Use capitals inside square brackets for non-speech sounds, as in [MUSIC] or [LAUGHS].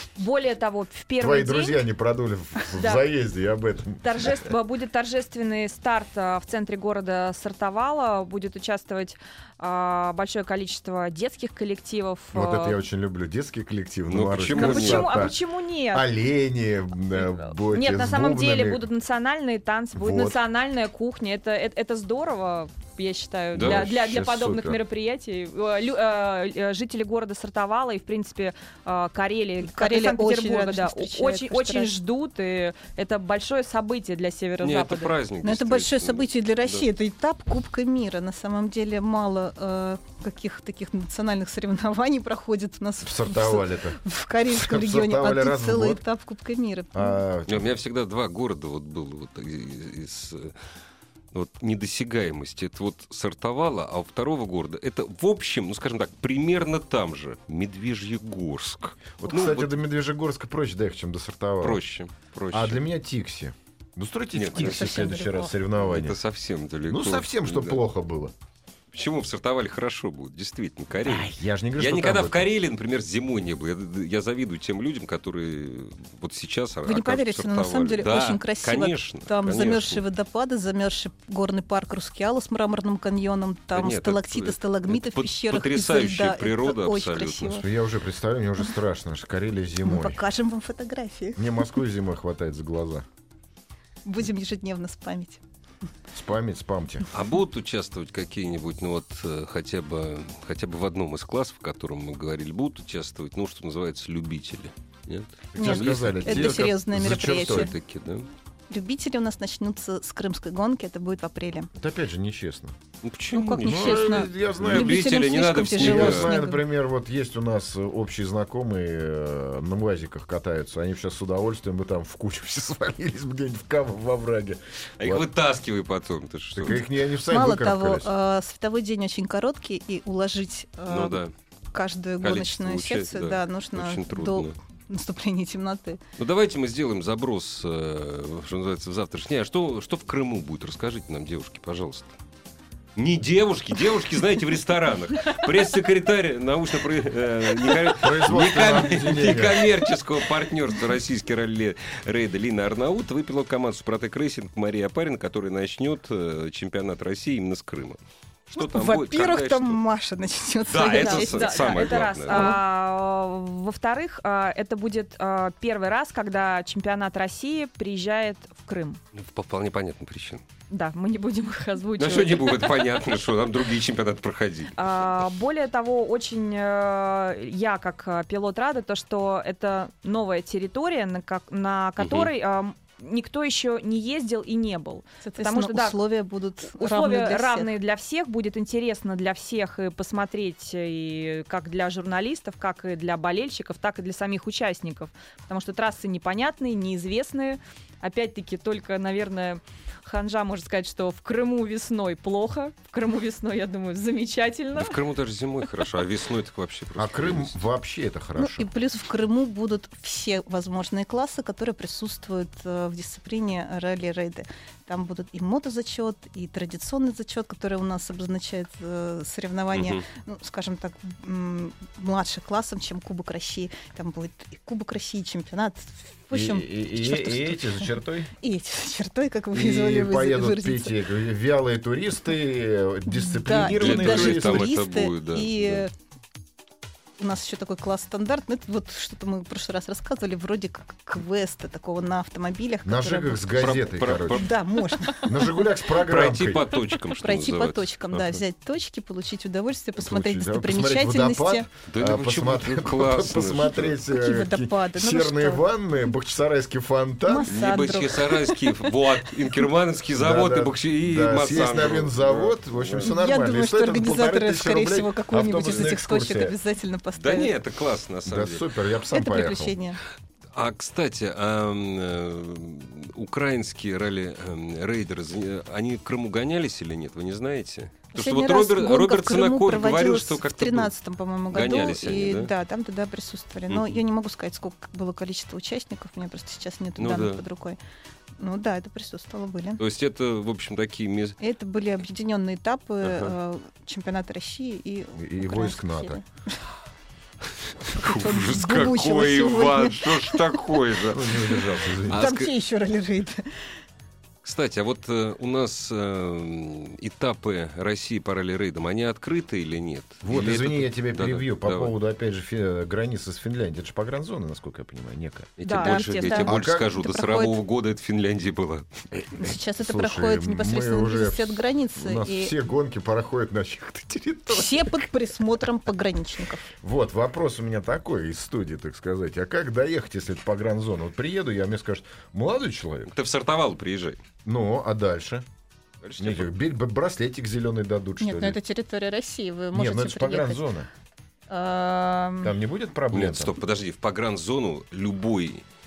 Более того, в первый Твои день друзья не продули в- в Да. заезде, я об этом. торжеств- [LAUGHS] будет торжественный старт а, в центре города Сартовала. Будет участвовать а, большое количество детских коллективов. Вот это я а, очень люблю. Детский коллектив. Ну, Новорожденный почему ну нет? почему, Сарта. а почему нет? Олени, э, боти Нет, на с самом деле бубнами. будут национальные танцы, будет Вот. национальная кухня. Это, э, это, это здорово, я считаю, Да, для, для, для вообще подобных супер. мероприятий. Э, лю- э, э, жители города Сартовала и, в принципе, э, Карелии, как и Карелия очень Санкт-Петербурга, радостно да, встречает очень, каждый очень раз. ждут. И это большое событие для Не, это Северо-Запада. праздник. Но это большое действительно. событие для России. Это этап Кубка мира. На самом деле мало э, каких таких национальных соревнований [LAUGHS] проходит у нас в- в- Сортовали-то. В, Карельском регионе. А Сортовали тут раз в целый год. этап Кубка мира. А, Не, У меня всегда два города вот было вот так, и- и- из э, вот недосягаемости. Это вот сортовало, а у второго города это в общем, ну скажем так, примерно там же Медвежьегорск. вот, Ну, кстати, вот до Медвежьегорска проще доехать, чем до Сартовала. проще, проще. А для меня Тикси. Ну, стройте Нет, в Тикси в совсем следующий далеко. раз соревнования. это совсем далеко. Ну, совсем, что Да. плохо было. Почему в сортовали хорошо будет? Действительно, Карелия. Я же не говорю, Я что никогда там в это. Карелии, например, зимой не был. Я, я завидую тем людям, которые вот сейчас а, Вы не поверите, но на самом деле очень красиво. Конечно. Там конечно. замерзшие водосы, замерзший горный парк Рускеала с мраморным каньоном, там нет, это- сталактиты, сталагмиты это в пещерах. изо потрясающая льда. Это природа очень абсолютно. красиво. Господи, Я уже представляю, мне уже страшно. что Карелия Мы зимой. покажем вам фотографии. Мне Москвы зимой хватает за глаза. Будем ежедневно спамить. Спамить, спамьте. А будут участвовать какие-нибудь, ну вот э, хотя бы, хотя бы в одном из классов, о котором мы говорили, будут участвовать, ну что называется, любители? Нет? Как Нет, тебе сказали, ну, это те, как серьезное за чертой. мероприятие. Все-таки, да? Ну, Любители у нас начнутся с крымской гонки, это будет в апреле. Это опять же нечестно. Ну почему? как нет? нечестно? Честно. Ну, я знаю, Любителям Любителям не надо слишком в снег. Я тяжело с знаю, снегом. например, вот есть у нас э, общие знакомые э, на УАЗиках катаются. Они сейчас с удовольствием бы там в кучу [LAUGHS] все свалились бы где-нибудь в кам во враге. А их Вот. вытаскивай потом, ты что? Так их не, они сами Мало того, выкарабкались. э, световой день очень короткий, и уложить э, Ну да, каждую Количество гоночную участия, секцию да, да, нужно очень до трудно. наступления темноты. Ну давайте мы сделаем заброс, э, что называется, в завтрашний. день. А что, что в Крыму будет? Расскажите нам, девушки, пожалуйста. Не девушки, девушки, знаете, в ресторанах. Пресс-секретарь научно про- э, некор- Производственного неком- объединения. некоммерческого партнерства российский ралли-рейда Лина Арнаут выпила команду «Супротек Рейсинг» Мария Апарин, который начнет э, чемпионат России именно с Крыма. Что там будет, когда Ну, Во-первых, и там что? Маша начнет Да, свои А, это речи. с- самое это раз. главное. А, во-вторых, а, это будет а, первый раз, когда чемпионат России приезжает в Крым. Ну, По вполне понятным причинам. Да, мы не будем их Ну, озвучивать. что не будет понятно, что там другие чемпионаты проходили. А, Более того, очень э, я как э, пилот рада, то что это новая территория, на, как- на которой эм, никто еще не ездил и не был. Потому что да, условия будут Условия равны для всех. равные для всех, будет интересно для всех и посмотреть э, и как для журналистов, как и для болельщиков, так и для самих участников, потому что трассы непонятные, неизвестные. Опять-таки только, наверное, Ханжа может сказать, что в Крыму весной плохо, в Крыму весной, я думаю, замечательно. Да в Крыму даже зимой хорошо, а весной так вообще просто. А Крым прелесть. вообще это Ну, хорошо. и плюс в Крыму будут все возможные классы, которые присутствуют э, в дисциплине ралли-рейды. Там будут и мотозачет, и традиционный зачет, который у нас обозначает э, соревнования, Мгм. ну, скажем так, м, младше классом, чем Кубок России. Там будет и Кубок России, и чемпионат. В общем, и, и- и- чёрт и их эти за чертой. и эти за чертой, как [LAUGHS] вы И изволили вы- поедут выразиться. пить эти вялые туристы, дисциплинированные Да, и туристы. даже там это туристы, будет, да, и э, у нас еще такой класс стандарт. Ну, это вот что-то мы в прошлый раз рассказывали, вроде как квеста такого на автомобилях. На которые- Жигах с газетой, Про- про- короче. Да, можно На Жигулях с программкой. Пройти по точкам, что пройти по называется. точкам, да, Ага. взять точки, получилить удовольствие, посмотреть Получить, да, достопримечательности. посмотреть Да водопад, ну а, почему посмотри- это [LAUGHS] классно, [LAUGHS] Посмотреть Какие э, водопады, ну вы серные что? ванны, бахчисарайский фонтан. Масса Либо Сандро. Чесарайский, вот, Инкермановский завод Да, и да. Бакши, и Да, Масангру. съесть на винзавод, в общем, все нормально. Я И думаю, что стоит это полторы организаторы, тысячи скорее рублей всего, какую-нибудь из автобусная этих точек экскурсия. обязательно Да поставят. нет, это классно, на самом Да деле. супер, я бы сам это поехал. приключение. А, кстати, а, м, э, украинские эм, ралли-рейдеры, э, они в Крыму гонялись или нет, вы не знаете? Потому что Последний вот раз Роберт, гонка Роберт в Крыму Цинаков говорил, проводилась что в как-то... был. 13 по-моему, году. Гонялись они, и да? там тогда присутствовали. Но Мгм. я не могу сказать, сколько было количество участников. У меня просто сейчас нет Ну данных да. под рукой. Ну да, это присутствовало были. То есть это, в общем, такие... мес- И это были объединенные этапы Э. Ага. э, чемпионата России и, И- и украинской войск серии. НАТО. [LAUGHS] Тут он Ужас сгубучило какой, сегодня. Иван, что ж такое-то? Ну, не удержался, извините. А Там ск- те еще роллерейды. Кстати, а вот э, у нас э, м, этапы России по ралли-рейдам, они открыты или нет? Вот, Или извини, это- я тебя Да-да, перебью по давай. поводу, опять же, фи- границы с Финляндией. Это же погранзона, насколько я понимаю, некая. Я Да, тебе больше, я тебе естественно. больше А как скажу, это до проходит? 40 года это Финляндия была. Сейчас это Слушай, проходит мы непосредственно уже близости от в- границы. У нас и все гонки проходят на чьих-то территориях. все под присмотром пограничников. Вот, вопрос у меня такой из студии, так сказать. А как доехать, если это погранзона? Вот приеду я, мне скажут, молодой человек, Ты в Сартовал приезжай. ну, а дальше? Дальше Мне тебе- говорят, «Бе- бе- браслетик зеленый дадут, что Нет, ли? но это территория России. Вы Нет, можете ну это же приехать. погранзона. Эм, Там не будет проблем? Нет, стоп, подожди, в погранзону любой